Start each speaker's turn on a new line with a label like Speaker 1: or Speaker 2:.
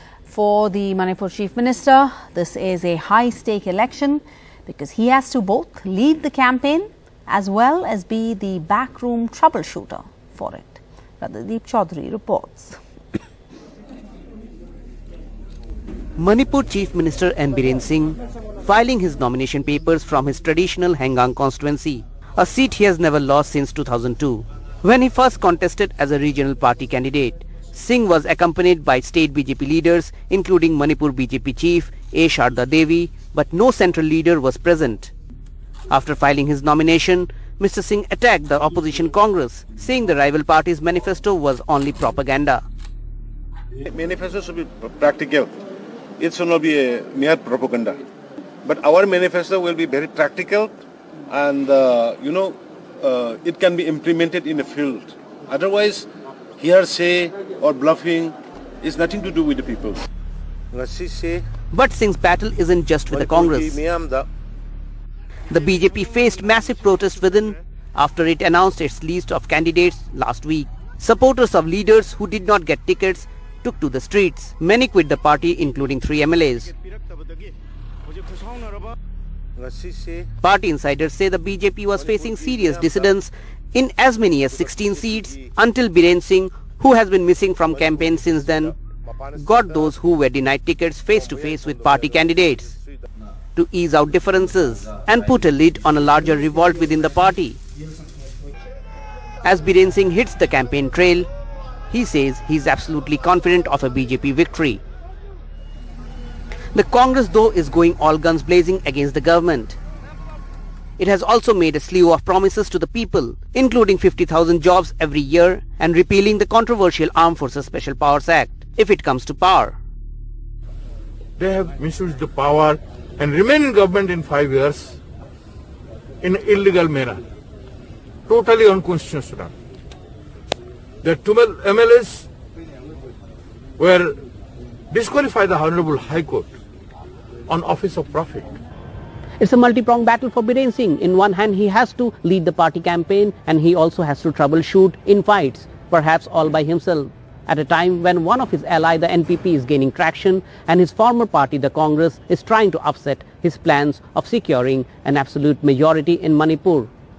Speaker 1: For the Manipur Chief Minister, this is a high-stake election because he has to both lead the campaign as well as be the backroom troubleshooter for it. Ratnadeep Chaudhary reports.
Speaker 2: Manipur Chief Minister N. Biren Singh filing his nomination papers from his traditional Heingang constituency, a seat he has never lost since 2002. When he first contested as a regional party candidate, Singh was accompanied by state BJP leaders including Manipur BJP chief A. Sharda Devi, but no central leader was present. After filing his nomination, Mr. Singh attacked the opposition Congress, saying the rival party's manifesto was only propaganda.
Speaker 3: Manifesto should be practical. It should not be a mere propaganda. But our manifesto will be very practical and, uh, you know, uh, it can be implemented in the field. Otherwise, hearsay or bluffing is nothing to do with the people.
Speaker 2: But Singh's battle isn't just with the Congress. The BJP faced massive protest within after it announced its list of candidates last week. Supporters of leaders who did not get tickets took to the streets. Many quit the party including three MLAs. Party insiders say the BJP was facing serious dissidents in as many as 16 seats until Biren Singh, who has been missing from campaign since then, got those who were denied tickets face to face with party candidates to ease out differences and put a lid on a larger revolt within the party. As Biren Singh hits the campaign trail, he says he is absolutely confident of a BJP victory. The Congress though is going all guns blazing against the government. It has also made a slew of promises to the people, including 50,000 jobs every year and repealing the controversial Armed Forces Special Powers Act if it comes to power.
Speaker 4: They have misused the power and remain in government in five years in illegal manner, totally unconstitutional. The two MLAs were disqualified the Honorable High Court on office of profit.
Speaker 2: It's a multi-pronged battle for Biren Singh. In one hand, he has to lead the party campaign and he also has to troubleshoot in fights, perhaps all by himself. At a time when one of his ally, the NPP, is gaining traction and his former party, the Congress, is trying to upset his plans of securing an absolute majority in Manipur.